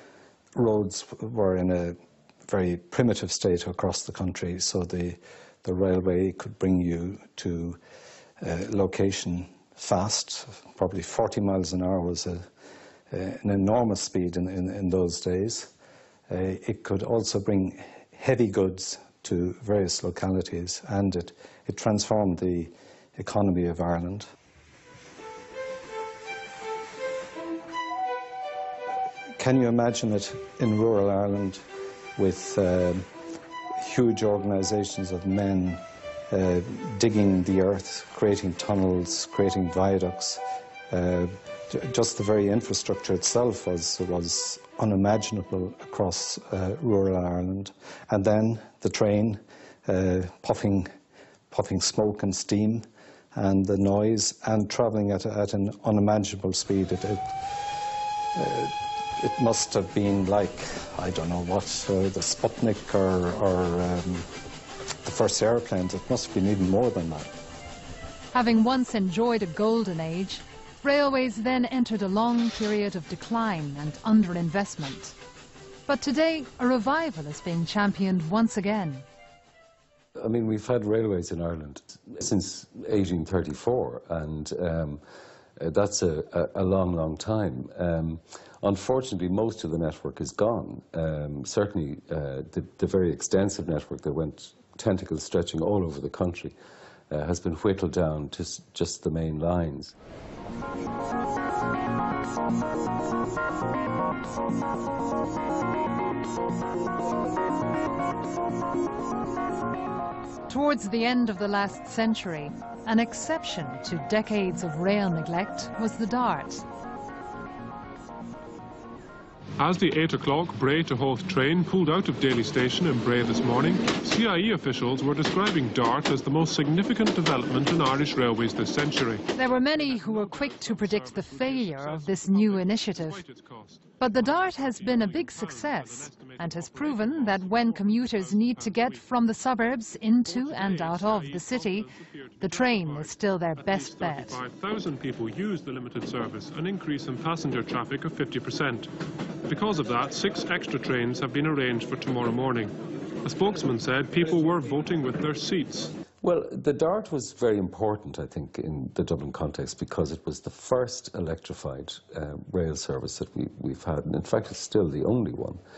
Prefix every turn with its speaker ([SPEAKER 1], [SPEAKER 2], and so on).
[SPEAKER 1] roads were in a very primitive state across the country, so the the railway could bring you to a location fast. Probably 40 miles an hour was a, an enormous speed in, in, in those days. Uh, it could also bring heavy goods to various localities and it, it transformed the economy of Ireland. Can you imagine it in rural Ireland with uh, huge organisations of men uh, digging the earth, creating tunnels, creating viaducts, uh, just the very infrastructure itself was, was unimaginable across uh, rural Ireland. And then the train uh, puffing, puffing smoke and steam and the noise and travelling at, at an unimaginable speed. It, it, uh, it, must have been like, I don't know what, uh, the Sputnik or, or um, the first airplanes. It must have been even more than that.
[SPEAKER 2] Having once enjoyed a golden age, Railways then entered a long period of decline and underinvestment. But today, a revival is being championed once again.
[SPEAKER 3] I mean, we've had railways in Ireland since 1834, and um, that's a, a, a, long, long time. Um, unfortunately, most of the network is gone. Um, certainly, uh, the, the, very extensive network that went tentacles stretching all over the country uh, has been whittled down to just the main lines.
[SPEAKER 2] Towards the end of the last century, an exception to decades of rail neglect was the Dart.
[SPEAKER 4] As the 8 o'clock Bray to Howth train pulled out of Daly Station in Bray this morning, CIE officials were describing DART as the most significant development in Irish railways this century.
[SPEAKER 2] There were many who were quick to predict the failure of this new initiative. But the DART has been a big success and has proven that when commuters need to get from the suburbs into and out of the city, the train is still their best bet.
[SPEAKER 4] 5,000 people use the limited service, an increase in passenger traffic of 50%. Because of that, six extra trains have been arranged for tomorrow morning. A spokesman said people were voting with their seats.
[SPEAKER 3] Well, the Dart was very important, I think, in the Dublin context because it was the first electrified uh, rail service that we, we've had. And in fact, it's still the only one.